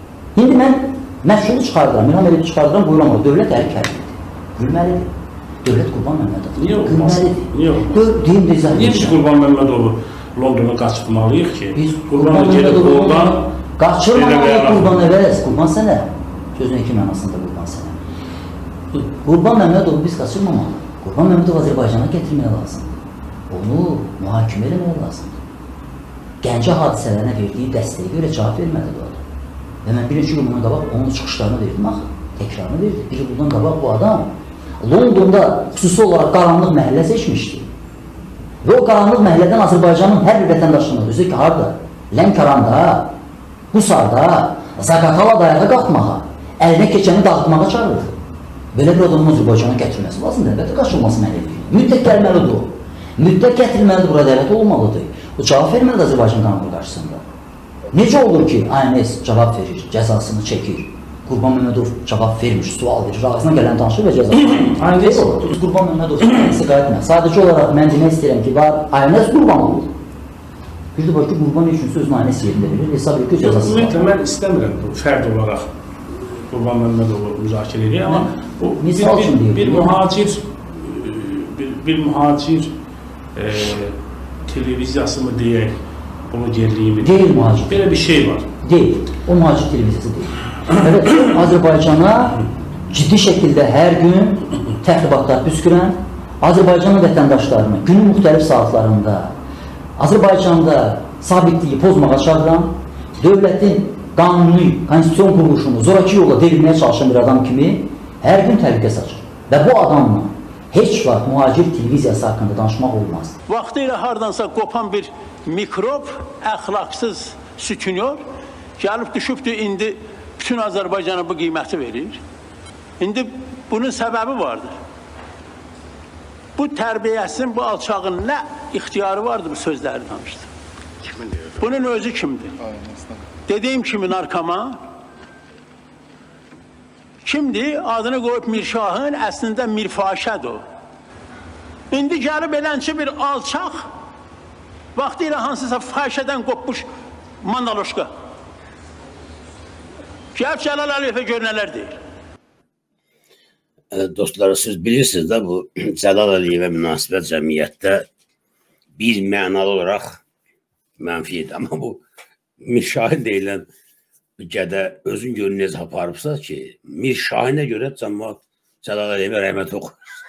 İndi mən məşğulu çıxardıram, İlham Əliyev çıxardıram, buyuram o dövlət əli kəllidir. Gülməlidir. Dövlət Qurban Məmmədov. Niyə olmaz? Niyə olmaz? Deyim izah Niyə biz. Qurban Məmmədovu Londona qaçırmalıyıq ki? Biz Qurban gedib oradan qaçırmamalıyıq elə Qurban əvəz, Qurban sənə. Sözün iki mənasında Qurban sənə. Qurban Məmmədovu biz qaçırmamalıyıq. Qurban Məmmədov Azərbaycana gətirmək lazımdır. Onu mühakimə eləmək lazımdır. Gəncə hadisələrinə verdiyi dəstəyə görə cavab verməli bu adam. Və mən bir neçə gün bundan qabaq onun çıxışlarını verdim axı. Təkrarını verdim. Bir bundan qabaq bu adam Londonda xüsusi olaraq qaranlıq məhəllə seçmişdi. Və o qaranlıq məhəllədən Azərbaycanın hər bir vətəndaşının özü ki, harada? Lənkəranda, Husarda, Zaqatalada ayağa qalxmağa, əlinə keçəni dağıtmağa çağırdı. Belə bir adamın Azərbaycana gətirilməsi lazımdır, əlbəttə qaçılması mənəvi. Müddət gəlməlidir o. Müddət gətirilməlidir, burada ədalət olmalıdır. O cavab verməlidir Azərbaycan qanunu qarşısında. Necə olur ki, ANS cavab verir, cəzasını çəkir. Qurban Məmmədov cavab vermir, sual verir, ağzına gələn danışır və cəzasını ANS olur. Qurban Məmmədov ANS qayıtmır. Sadəcə olaraq mən demək istəyirəm ki, var ANS qurban olur. Bir də var ki, qurban üçün sözünü ANS yerində verir, hesab edir ki, cəzası var. Ümumiyyətlə mən istəmirəm bu fərd olaraq Qurban Məmmədovu müzakirə edək, amma bu bir, bir, bir mühacir e, bir, bir mühacir e, televiziyası mı deyək, bunu gerliyimi Deyil mühacir. Belə bir şey var. Deyil. O mühacir televiziyası deyil. Evet, Azərbaycana ciddi şəkildə hər gün təxribatlar püskürən, Azərbaycanın vətəndaşlarını günün müxtəlif saatlarında Azərbaycanda sabitliyi pozmağa çağıran, dövlətin qanuni, konstitusiyon quruluşunu zoraki yolla devirməyə çalışan bir adam kimi hər gün təhlükə saçır. Və bu adamla heç vaxt mühacir televiziyası haqqında danışmaq olmaz. Vaxtilə hardansa qopan bir mikrob, əxlaqsız sütünyor, gəlib düşübdür indi bütün Azərbaycana bu qiyməti verir. İndi bunun səbəbi vardır. Bu tərbiyəsinin, bu alçağın nə ixtiyarı vardı bu sözləri danışdı. Kimin diyor? Bunun özü kimdir? Dediyim kimi narkoman. Kimdir? Adını qoyub Mirşahın, əslində Mirfaşədir. İndi gəlib elənçi bir alçaq, vaxtı ilə hansısa fahişədən qopmuş mandaloşka. Gəlib Cəlal Əliyevə gör nələr deyir. Dostlar, siz bilirsiniz də bu Cəlal Əliyevə münasibət cəmiyyətdə bir mənalı olaraq mənfidir. Amma bu Mir Şahin deyilən gədə özün görün necə aparıbsa ki, Mir Şahinə görə cəmaat Cəlal Əliyevə rəhmət oxur.